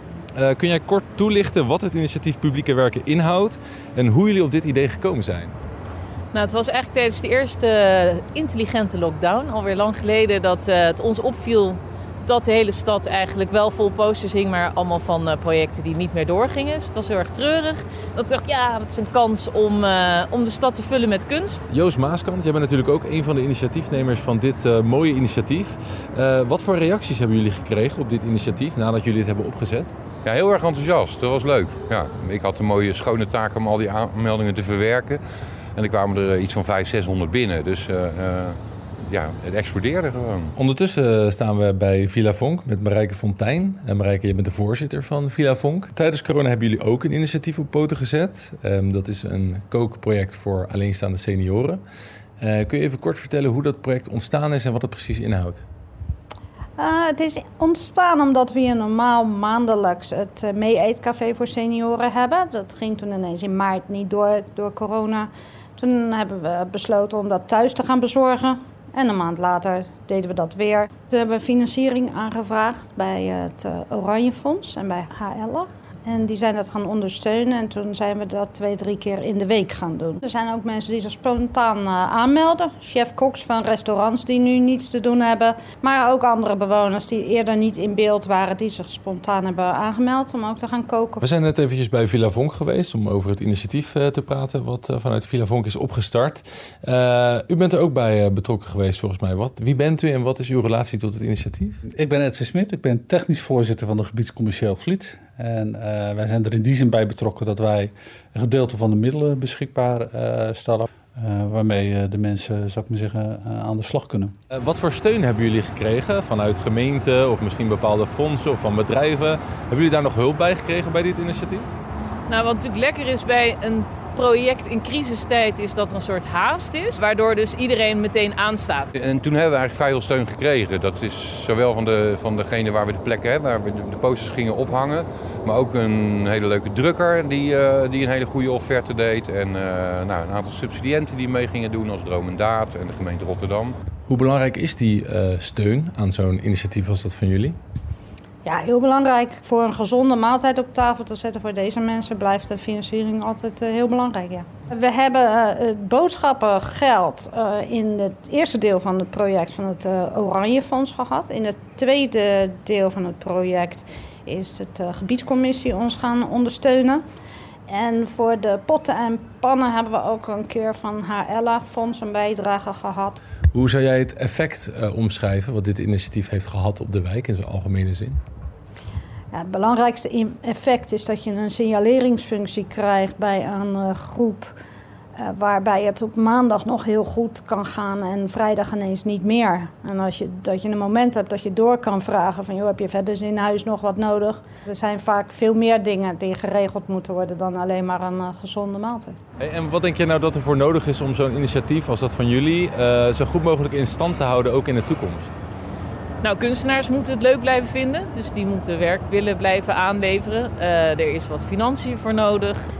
Kun jij kort toelichten wat het initiatief Publieke Werken inhoudt en hoe jullie op dit idee gekomen zijn? Nou, het was eigenlijk tijdens de eerste intelligente lockdown, alweer lang geleden, dat het ons opviel dat de hele stad eigenlijk wel vol posters hing, maar allemaal van uh, projecten die niet meer doorgingen. Dus het was heel erg treurig. Dat ik dacht, ja, dat is een kans om, uh, om de stad te vullen met kunst. Joost Maaskant, jij bent natuurlijk ook een van de initiatiefnemers van dit uh, mooie initiatief. wat voor reacties hebben jullie gekregen op dit initiatief nadat jullie het hebben opgezet? Ja, heel erg enthousiast. Dat was leuk. Ja, ik had een mooie schone taak om al die aanmeldingen te verwerken. En er kwamen er iets van 500, 600 binnen. Dus ja, het explodeerde gewoon. Ondertussen staan we bij Villa Vonk met Marijke Fontijn. En Marijke, je bent de voorzitter van Villa Vonk. Tijdens corona hebben jullie ook een initiatief op poten gezet. Um, dat is een kookproject voor alleenstaande senioren. Uh, kun je even kort vertellen hoe dat project ontstaan is en wat het precies inhoudt? Uh, het is ontstaan omdat we hier normaal maandelijks het uh, mee-eetcafé voor senioren hebben. Dat ging toen ineens in maart niet door, door corona. Toen hebben we besloten om dat thuis te gaan bezorgen. En een maand later deden we dat weer. Toen hebben we financiering aangevraagd bij het eh, Oranje Fonds en bij HL. En die zijn dat gaan ondersteunen. En toen zijn we dat twee, drie keer in de week gaan doen. Er zijn ook mensen die zich spontaan uh, aanmelden. Chef-koks van restaurants die nu niets te doen hebben. Maar ook andere bewoners die eerder niet in beeld waren... die zich spontaan hebben aangemeld om ook te gaan koken. We zijn net eventjes bij Villa Vonk geweest... om over het initiatief uh, te praten wat uh, vanuit Villa Vonk is opgestart. u bent er ook bij betrokken geweest volgens mij. Wat, wie bent u en wat is uw relatie tot het initiatief? Ik ben Edwin Smit. Ik ben technisch voorzitter van de gebiedscommercieel Vliet. En uh, wij zijn er in die zin bij betrokken dat wij een gedeelte van de middelen beschikbaar uh, stellen. Uh, waarmee de mensen, zou ik maar zeggen, aan de slag kunnen. wat voor steun hebben jullie gekregen vanuit gemeenten of misschien bepaalde fondsen of van bedrijven? Hebben jullie daar nog hulp bij gekregen bij dit initiatief? Nou, wat natuurlijk lekker is bij een project in crisistijd is dat er een soort haast is, waardoor dus iedereen meteen aanstaat. En toen hebben we eigenlijk veel steun gekregen. Dat is zowel van, de, van degene waar we de plekken hebben, waar we de posters gingen ophangen, maar ook een hele leuke drukker die, uh, die een hele goede offerte deed. En uh, nou, een aantal subsidiënten die mee gingen doen als Droom en Daad en de gemeente Rotterdam. Hoe belangrijk is die uh, steun aan zo'n initiatief als dat van jullie? Ja, heel belangrijk. Voor een gezonde maaltijd op tafel te zetten voor deze mensen blijft de financiering altijd uh, heel belangrijk. Ja. We hebben uh, het boodschappengeld uh, in het eerste deel van het project van het Oranje Fonds gehad. In het tweede deel van het project is het gebiedscommissie ons gaan ondersteunen. En voor de potten en pannen hebben we ook een keer van HLA Fonds een bijdrage gehad. Hoe zou jij het effect omschrijven wat dit initiatief heeft gehad op de wijk in zijn algemene zin? Het belangrijkste effect is dat je een signaleringsfunctie krijgt bij een uh, groep Uh, waarbij het op maandag nog heel goed kan gaan en vrijdag ineens niet meer. En als je, dat je een moment hebt dat je door kan vragen van... joh, heb je verder in huis nog wat nodig? Er zijn vaak veel meer dingen die geregeld moeten worden... dan alleen maar een uh, gezonde maaltijd. En wat denk je nou dat er voor nodig is om zo'n initiatief als dat van jullie... Zo goed mogelijk in stand te houden, ook in de toekomst? Nou, kunstenaars moeten het leuk blijven vinden. Dus die moeten werk willen blijven aanleveren. er is wat financiën voor nodig.